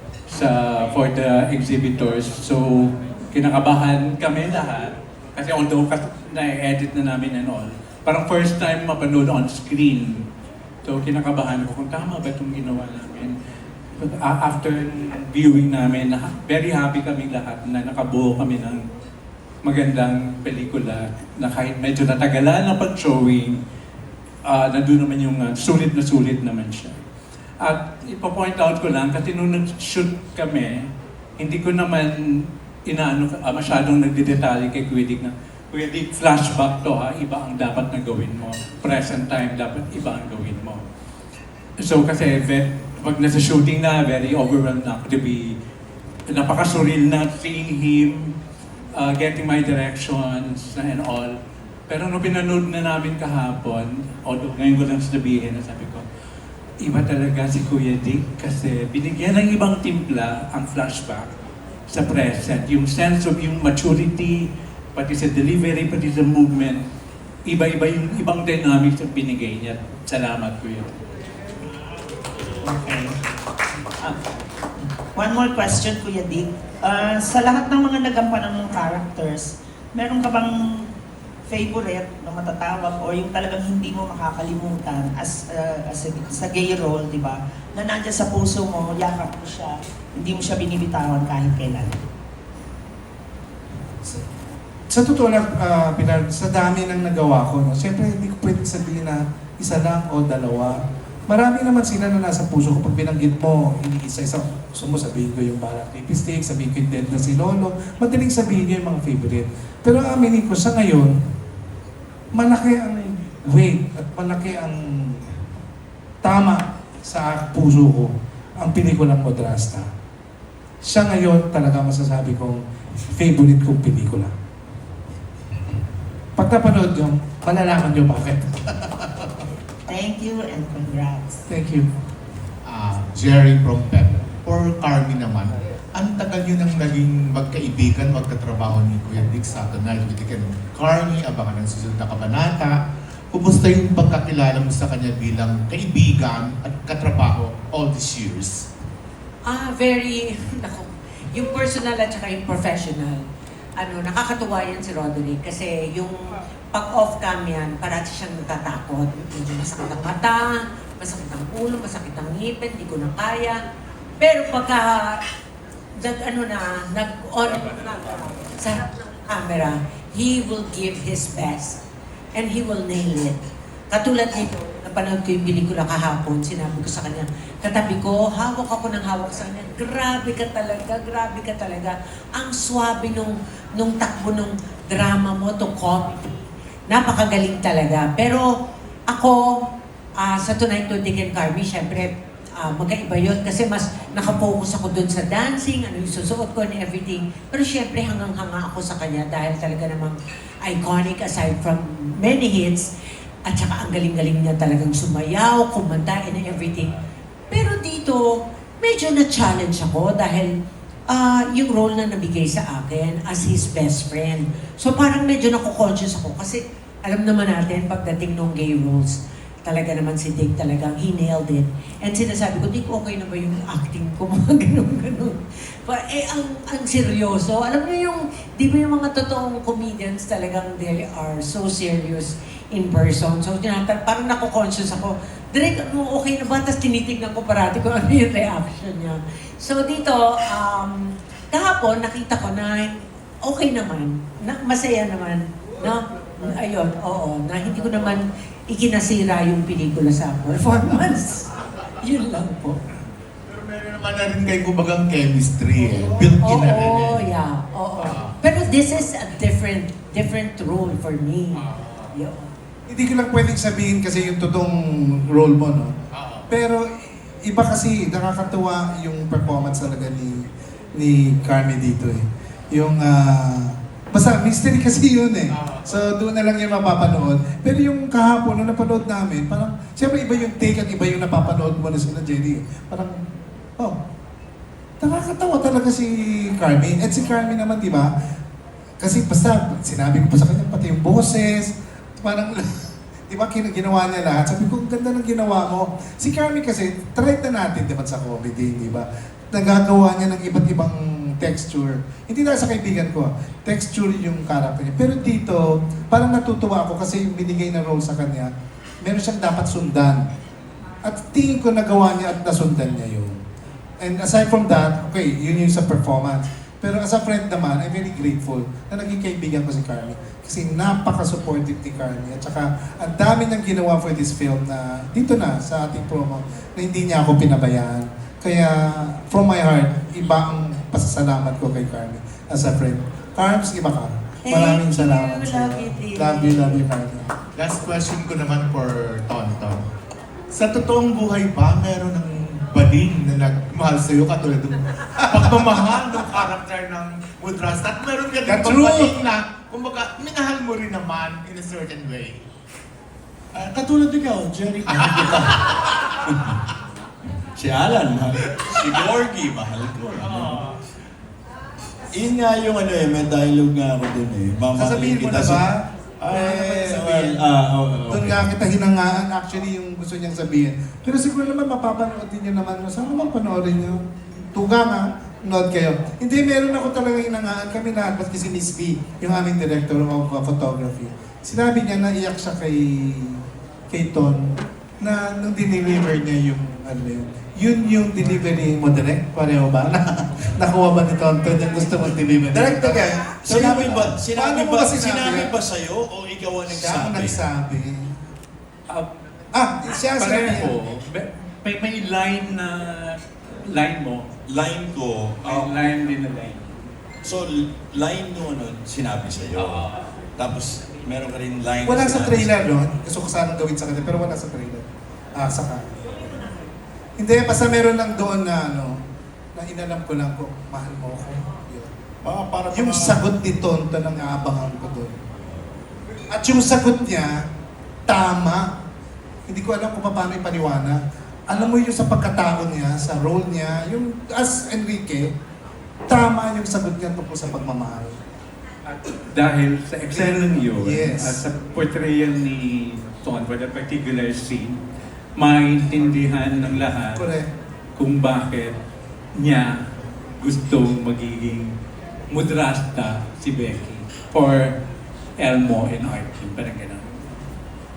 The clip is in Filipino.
sa for the exhibitors. So kinakabahan kami lahat. Kasi although na-edit na namin and all parang first time mapanood on screen. So kinakabahan ko kung tama ba itong ginawa namin. But a- after viewing namin, na- very happy kami lahat na nakabuo kami ng magandang pelikula na kahit medyo natagalan ng pag-showing, uh, nandun naman yung uh, sulit na sulit naman siya. At ipo-point out ko lang, kasi nung nag-shoot kami, hindi ko naman inaano uh, masyadong nagdidetalye kay Kuya na Kuya Dick, flashback to ha, iba ang dapat na gawin mo. Present time, dapat iba ang gawin mo. So kasi pag nasa shooting na, very overwhelmed na ako to be napaka-surreal na seeing him, uh, getting my directions and all. Pero nung pinanood na namin kahapon, although ngayon ko lang sabihin na sabi ko, iba talaga si Kuya Dick kasi binigyan ng ibang timpla ang flashback sa present. Yung sense of yung maturity, pati sa delivery, pati sa movement, iba-iba yung ibang dynamics ang binigay niya. Salamat, Kuya. Okay. Ah, one more question, Kuya Dick. Ah, sa lahat ng mga nagampanan ng characters, meron ka bang favorite na matatawag o yung talagang hindi mo makakalimutan as, ah, as a, sa gay role, di ba? Na nandiyan sa puso mo, yakap mo siya, hindi mo siya binibitawan kahit kailan. Sa totoo lang, ah, Pilar, sa dami ng nagawa ko, no? siyempre hindi ko pwedeng sabihin na isa lang o dalawa. Marami naman sila na nasa puso ko. Pag binanggit mo, hindi isa-isa. Gusto mo sabihin ko yung parang lipstick, sabihin ko yung dead na si Lolo. Madaling sabihin niyo yung mga favorite. Pero aminin ko, sa ngayon, malaki ang weight at malaki ang tama sa puso ko ang pelikulang Modrasta. Siya ngayon talaga masasabi kong favorite kong pelikula. Pag napanood nyo, malalaman nyo bakit. Thank you and congrats. Thank you. Ah, Jerry from Pep. For Carmi naman, ang tagal nyo nang naging magkaibigan, magkatrabaho ni Kuya Dick sa Tonal Witikan. Carmi, abangan ng susunod na kabanata. Kumusta yung pagkakilala mo sa kanya bilang kaibigan at katrabaho all these years? Ah, very, nako, yung personal at saka yung professional. Ano, nakakatuwa yan si Roderick kasi yung pag-off cam yan, parati siyang natatakot. Medyo masakit ang mata, masakit ang ulo, masakit ang ngipin, di ko na kaya. Pero pagka nag ano na, nag-on na sa camera, he will give his best. And he will nail it. Katulad nito, napanood ko yung pelikula kahapon, sinabi ko sa kanya, katabi ko, hawak ako ng hawak sa kanya, grabe ka talaga, grabe ka talaga. Ang swabe nung, nung takbo nung drama mo to comedy. Napakagaling talaga. Pero ako, ah, sa Tonight to Dick and Carmi, syempre, ah, magkaiba yun kasi mas nakafocus ako dun sa dancing, ano yung susuot ko and everything. Pero syempre hanggang-hanga ako sa kanya dahil talaga namang iconic aside from many hits. At saka ang galing-galing niya talagang sumayaw, kumanta and everything. Pero dito, medyo na-challenge ako dahil ah yung role na nabigay sa akin as his best friend. So parang medyo nako-conscious ako kasi alam naman natin pagdating ng gay roles, talaga naman si Dick talagang he nailed it. And sinasabi ko, Dick, okay na ba yung acting ko? Mga ganun-ganun. Pa, eh, ang, ang seryoso. Alam niyo yung, di ba yung mga totoong comedians talagang they are so serious in person. So, tinatanong, parang nako-conscious ako. Direk, ano, okay na ba? Tapos tinitignan ko parati kung ano yung reaction niya. So, dito, um, kahapon, nakita ko na okay naman. Na, masaya naman. No? Ayun, oo. Na hindi ko naman ikinasira yung pelikula sa performance. Yun lang po. Pero meron naman na rin kayo kumbagang chemistry eh. Built-in na rin Oo, eh. yeah. Oo. Pero this is a different different role for me. Yun. Hindi ko lang pwedeng sabihin kasi yung totoong role mo, no? Pero iba kasi, nakakatuwa yung performance talaga ni ni Carmi dito eh. Yung, ah, basta mystery kasi yun eh. So doon na lang yung mapapanood. Pero yung kahapon, nung napanood namin, parang, siyempre iba yung take at iba yung napapanood mo na sila Jenny. Parang, oh, nakakatawa talaga si Carmi. At si Carmi naman, di ba? Kasi basta, sinabi ko pa sa kanya, pati yung boses, parang, di ba, ginawa niya lahat. Sabi ko, ganda ng ginawa mo. Si Carmi kasi, try na natin, di ba, sa comedy, di ba? Nagagawa niya ng iba't ibang texture. Hindi dahil sa kaibigan ko, ah. texture yung character niya. Pero dito, parang natutuwa ako kasi yung binigay na role sa kanya, meron siyang dapat sundan. At tingin ko nagawa niya at nasundan niya yun. And aside from that, okay, yun yung sa performance. Pero as a friend naman, I'm very grateful na naging kaibigan ko si Carmi. Kasi napaka-supportive ni Carmi. At saka, ang dami niyang ginawa for this film na dito na sa ating promo na hindi niya ako pinabayaan. Kaya, from my heart, iba ang pasasalamat ko kay Carmi as a friend. Carms, iba ka. Maraming Thank salamat you. Love you, dear. Love you, love you, Carmi. Last question ko naman for Tonton. Sa totoong buhay ba, meron ng bading na nagmahal sa'yo katulad ng pagmamahal ng karakter ng Mudras at meron ka din bading na kumbaga minahal mo rin naman in a certain way. Ah, katulad ikaw, Jerry, si Alan, mahal. Si Gorgie, mahal ko. Ano? Yun nga yung ano eh, may dialogue nga ako dun eh. Mamahalin Sasabihin mo kita na sa- ba? Ay, Wala well, ah, oh, oh, Doon nga kita hinangaan actually yung gusto niyang sabihin. Pero siguro naman mapapanood din niyo naman. Sana naman panoorin niyo. Tuga nga, nood kayo. Hindi, meron ako talaga hinangaan. Kami na, maski si Miss B, yung aming director of uh, photography. Sinabi niya na iyak siya kay kay Ton na nung deliver niya yung ano yun. Yun yung delivery mo direct? Pareho ba? Nakuha ba ni Tonton yung gusto mong deliver? Direct again. Sinabi ba, sinabi mo ba, sinabi? sinabi ba sa'yo o ikaw ang Siya ang nagsabi? nagsabi. Ah, siya ang sinabi pareho. May, may line na line mo. Line ko, May ah, line din na line. so line nung ano, sinabi sa'yo. Tapos, meron ka rin line Wala sa trailer, no? Gusto ko sanang gawin sa kanya, pero wala sa trailer. Ah, saka. Hindi, basta meron lang doon na ano, na inalam ko lang kung mahal mo ako. Yun. Ah, para Yung sagot ni Tonto nang aabangan ko doon. At yung sagot niya, tama. Hindi ko alam kung paano ipaniwana. Alam mo yung sa pagkatao niya, sa role niya, yung as Enrique, tama yung sagot niya tungkol sa pagmamahal. At dahil sa eksena yun, Yes. at sa portrayal ni Ton for the particular scene, maintindihan ng lahat Correct. kung bakit niya gustong magiging mudrasta si Becky for Elmo and Artie. Parang gano'n.